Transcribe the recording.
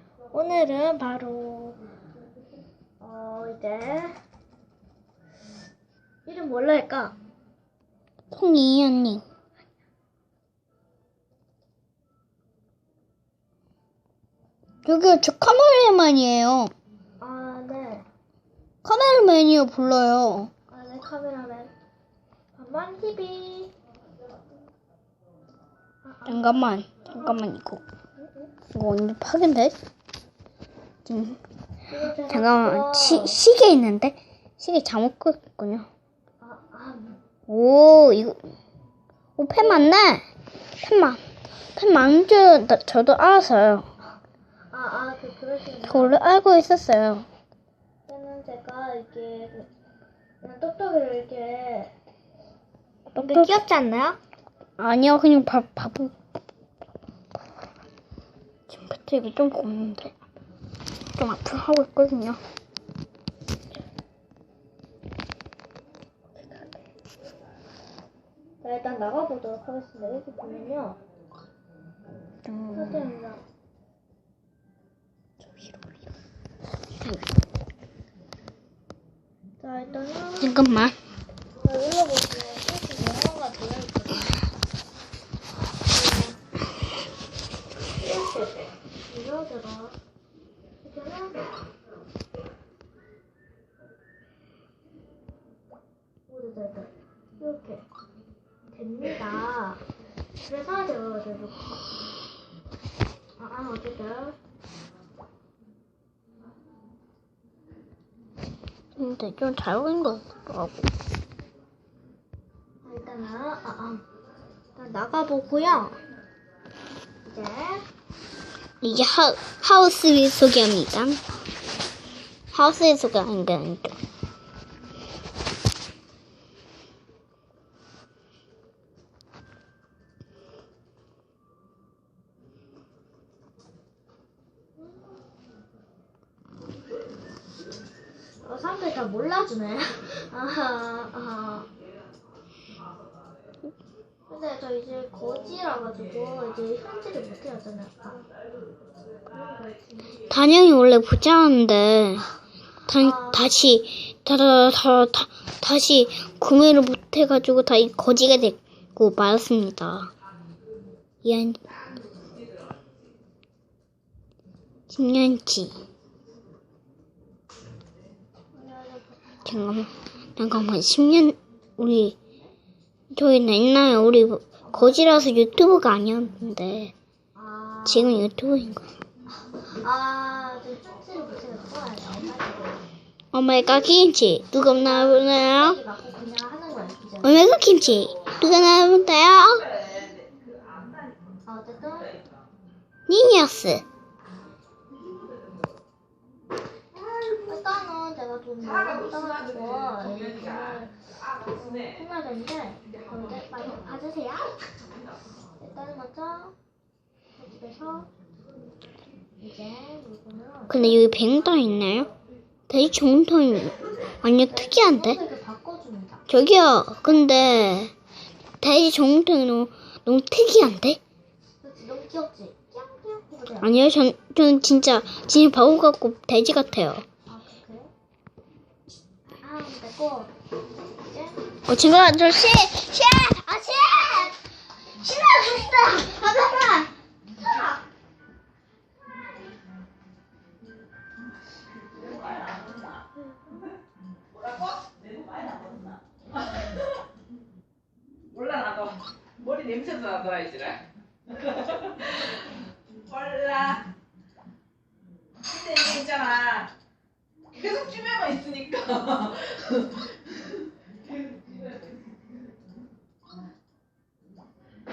오늘은 바로 어 이제 이름 뭘로 할까? 송이현님. 여기 저 카메라맨이에요. 아 네. 카메라맨이요 불러요. 아 네 카메라맨. 반반 TV. 잠깐만, 잠깐만 이거 이거 완전 파괴인데? 지금 잠깐만 또- 시, 시계 있는데 시계 잘못 끄었군요. 아, 아, 오 이거 오펜 맞네. 펜 맞, 펜 맞는 줄 나- 저도 알았어요. 아, 아, 그 그러시구나. 저 원래 알고 있었어요. 때는 제가 이렇게 그- 그냥 똑똑이를 이렇게 똑똑- 이게 귀엽지 않나요? 아니요, 그냥 바, 바보. 갑자기 좀 고는데. 좀 앞으로 하고 있거든요. 자, 일단 나가보도록 하겠습니다. 여기 보면요. 음, 사진이랑 자, 일단은 잠깐만. 자, 눌러보시면 이렇게 영어가 들어있거든요. 이렇게 이렇게 됩니다. 그래서 제가 이제 놓고 아, 아, 어쨌든 근데 좀잘 보인 것 같더라고. 일단은 아, 아. 일단 나가보고요. 이제 이게 하, 하우스 소개합니다. 하우스 소개하는 게 아니죠. 어, 사람들이 다 몰라주네. 아하, 아하. 근데 저 이제 거지라 가지고 이제 현질을 못. 아. 그렇지. 단영이 원래 부자인데 다, 다시 다, 다, 다, 다, 다시 구매를 못 해가지고 다이 거지가 됐고 말았습니다. 이한 10년치 잠깐만 잠깐만 10년 우리 저희는 옛날에 우리 거지라서 유튜브가 아니었는데 아, 지금 유튜브인 거야. 아. 오메가 김치 누가 이제. 오메가 김치 누가 어쨌든 니니어스 일단은 제가 좀 떠가 혼날 텐데 그런데 많이 봐주세요. 일단은 먼저 집에서 이제 물건을 근데 여기 뱅도 있나요? 되게 정통이 완전 특이한데? 바꿔줍니다. 저기요 근데 돼지 정통이 너무, 너무 특이한데? 너무 귀엽지? 아니요 전, 전 진짜 진짜 바보 같고 돼지 같아요? 아 됐고 이제 어 친구 아저씨 씨! 아 씨! 신나 진짜! 아 잠깐! 차! 몰라 나도 머리 냄새도 나더라 이제라 몰라 근데 이게 있잖아 계속 집에만 있으니까